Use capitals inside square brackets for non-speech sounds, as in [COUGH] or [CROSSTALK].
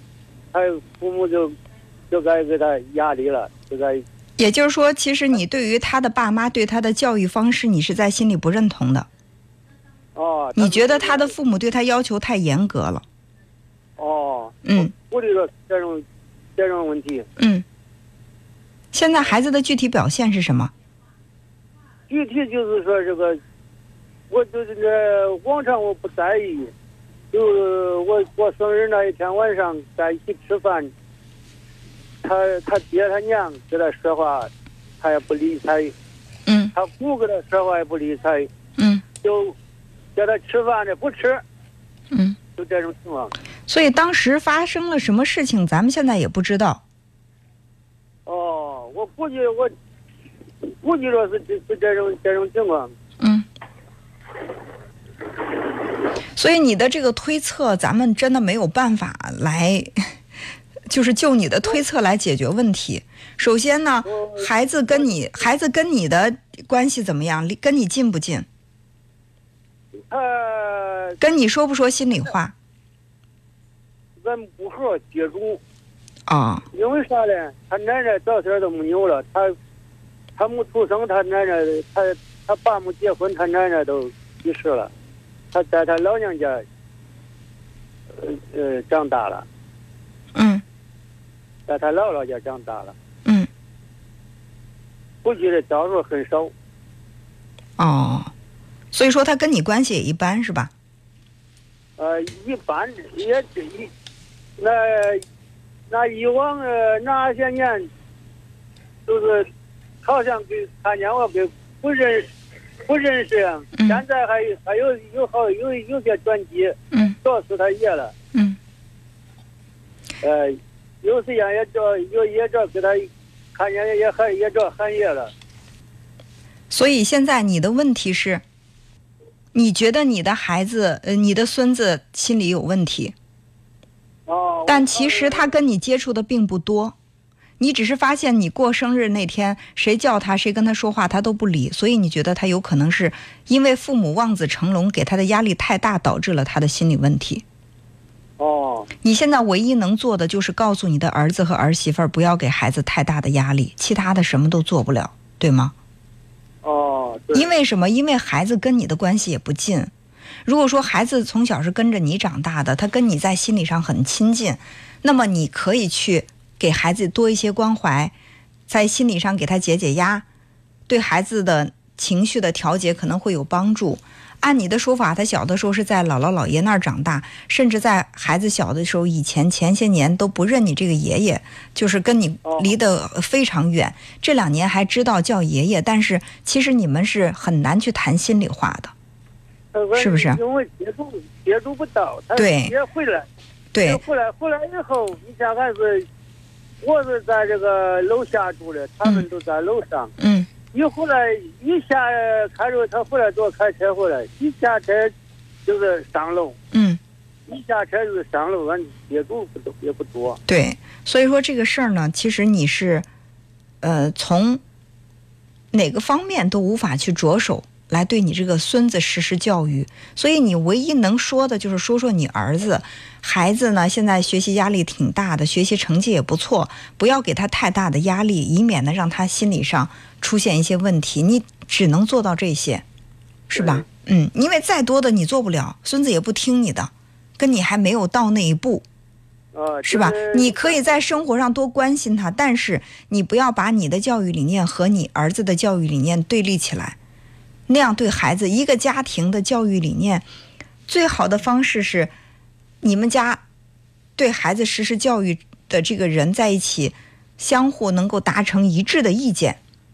他父母就就该给他压力了，就该也就是说，其实你对于他的爸妈对他的教育方式，你是在心里不认同的。哦。你觉得他的父母对他要求太严格了？哦，嗯我就说这种这种问题，嗯。现在孩子的具体表现是什么？具体就是说这个，我就是这往常我不在意，就是我过生日那一天晚上在一起吃饭，他他爹他娘跟他说话，他也不理睬，嗯他姑跟他说话也不理睬，嗯就叫他吃饭的不吃。嗯。就这种情况。所以当时发生了什么事情，咱们现在也不知道。哦，我估计我估计说是这是这种这种情况。嗯，所以你的这个推测，咱们真的没有办法来， [LAUGHS] 就是就你的推测来解决问题。首先呢，我孩子跟你孩子跟你的关系怎么样？离跟你近不近？他跟你说不说心里话咱不好接触，啊、因为啥呢？他奶奶早点都没有了，他他没出生，他奶奶他他爸没结婚，他奶奶都去世了，他在他老娘家呃呃长大了，嗯在他姥姥家长大了，嗯，估计的招数很少。哦，所以说他跟你关系也一般是吧？呃，一般也只一，那那以往呃那些年，就是好像给看见我给不认识不认识，啊嗯现在还有还有有好有有些转机嗯告诉他爷了，嗯呃，有时间也叫有也叫给他看见也喊也叫喊爷了，所以现在你的问题是，你觉得你的孩子呃你的孙子心理有问题？哦，但其实他跟你接触的并不多，你只是发现你过生日那天，谁叫他，谁跟他说话，他都不理，所以你觉得他有可能是因为父母望子成龙给他的压力太大，导致了他的心理问题。哦，你现在唯一能做的就是告诉你的儿子和儿媳妇儿不要给孩子太大的压力，其他的什么都做不了，对吗？哦，对，因为什么？因为孩子跟你的关系也不近。如果说孩子从小是跟着你长大的，他跟你在心理上很亲近，那么你可以去给孩子多一些关怀，在心理上给他解解压，对孩子的情绪的调节可能会有帮助。按你的说法，他小的时候是在姥姥姥爷那儿长大，甚至在孩子小的时候，以前前些年都不认你这个爷爷，就是跟你哦离得非常远。这两年还知道叫爷爷，但是其实你们是很难去谈心里话的。呃我是不是因为接触接触不到，他对也回来，对也，回来回来以后，你像俺是，我是在这个楼下住的，他们嗯都在楼上。嗯，一回来一下开着他回来给我开车回来，一下车就是上楼，嗯。一下车就是上楼，俺接触不多也不多。对，所以说这个事儿呢，其实你是，呃，从哪个方面都无法去着手来对你这个孙子实施教育，所以你唯一能说的就是说说你儿子，孩子呢现在学习压力挺大的，学习成绩也不错，不要给他太大的压力，以免呢让他心理上出现一些问题。你只能做到这些，是吧？嗯，因为再多的你做不了，孙子也不听你的，跟你还没有到那一步。呃，是吧就？你可以在生活上多关心他，但是你不要把你的教育理念和你儿子的教育理念对立起来，那样对孩子一个家庭的教育理念，最好的方式是，你们家对孩子实施教育的这个人在一起，相互能够达成一致的意见。